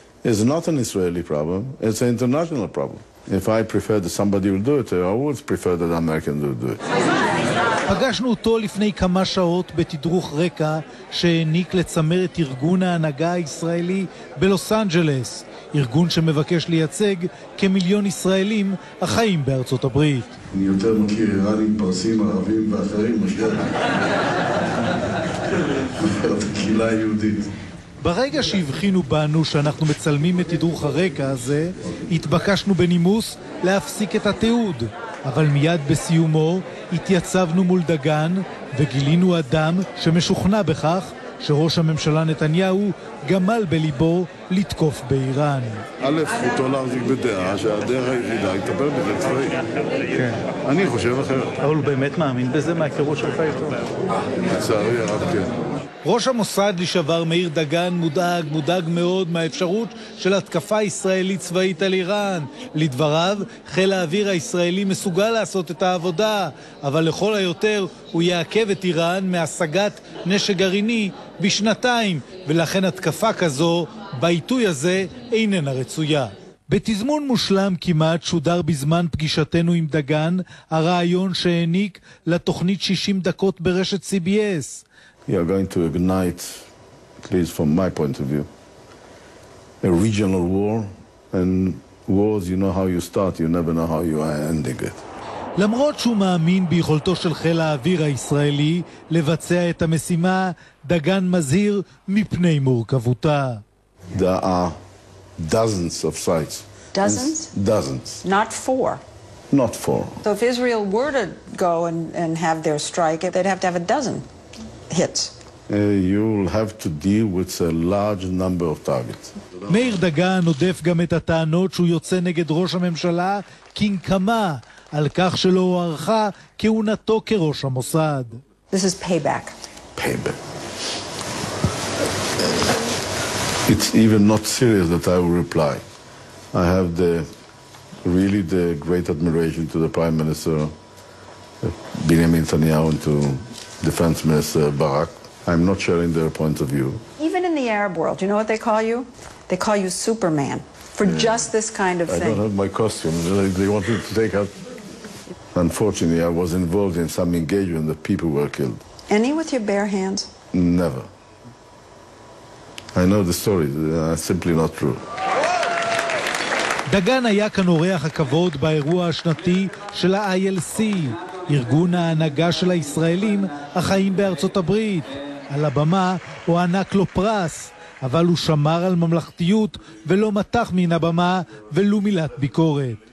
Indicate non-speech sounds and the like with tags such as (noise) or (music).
is not an Israeli problem, it's an international problem. If I prefer that somebody will do it, I always prefer that the Americans will do it. פגשנו אותו לפני כמה שעות בתדרוך רקע שהעניק לצמרת ארגון ההנהגה הישראלי בלוס אנג'לס, ארגון שמבקש לייצג כמיליון ישראלים החיים בארצות הברית. אני יותר מכיר איראנים, פרסים, ערבים ואחרים מאשר (laughs) את הקהילה היהודית. ברגע שהבחינו בנו שאנחנו מצלמים את תדרוך הרקע הזה, התבקשנו בנימוס להפסיק את התיעוד. אבל מיד בסיומו התייצבנו מול דגן וגילינו אדם שמשוכנע בכך שראש הממשלה נתניהו גמל בליבו לתקוף באיראן. א', זכותו להחזיק בדעה שהדרך היחידה היא לטפל בזה צבאי. כן. אני חושב אחרת. אבל הוא באמת מאמין בזה מההיכרות שלך איתו? לצערי הרב כן. ראש המוסד לשעבר מאיר דגן מודאג, מודאג מאוד מהאפשרות של התקפה ישראלית צבאית על איראן. לדבריו, חיל האוויר הישראלי מסוגל לעשות את העבודה, אבל לכל היותר הוא יעכב את איראן מהשגת נשק גרעיני בשנתיים, ולכן התקפה כזו, בעיתוי הזה, איננה רצויה. בתזמון מושלם כמעט שודר בזמן פגישתנו עם דגן הרעיון שהעניק לתוכנית 60 דקות ברשת CBS. you are going to ignite, at least from my point of view, a regional war. And wars, you know how you start, you never know how you are ending it. למרות שהוא מאמין ביכולתו של חיל האוויר הישראלי לבצע את המשימה, דגן מזהיר מפני מורכבותה. There are dozens of sites. Dozens? Dozens. Not four. Not four. So if Israel were to go and, and have their strike, they'd have to have a dozen hit. Uh, you'll have to deal with a large number of targets. מאיר דגן גם את הטענות שהוא יוצא נגד ראש הממשלה כנקמה על כך שלא הוארכה כהונתו כראש המוסד. This is payback. Payback. It's even not serious that I will reply. I have the really the great admiration to the Prime Minister Benjamin Netanyahu into Defense Minister Barak. I'm not sharing their point of view. Even in the Arab world, you know what they call you? They call you Superman for yeah. just this kind of I thing. I don't have my costume. They wanted to take out. Unfortunately, I was involved in some engagement that people were killed. Any with your bare hands? Never. I know the story. It's simply not true. דגן היה כאן אורח הכבוד באירוע השנתי של ה-ILC, ארגון ההנהגה של הישראלים החיים בארצות הברית. על הבמה הוענק לו פרס, אבל הוא שמר על ממלכתיות ולא מתח מן הבמה ולו מילת ביקורת.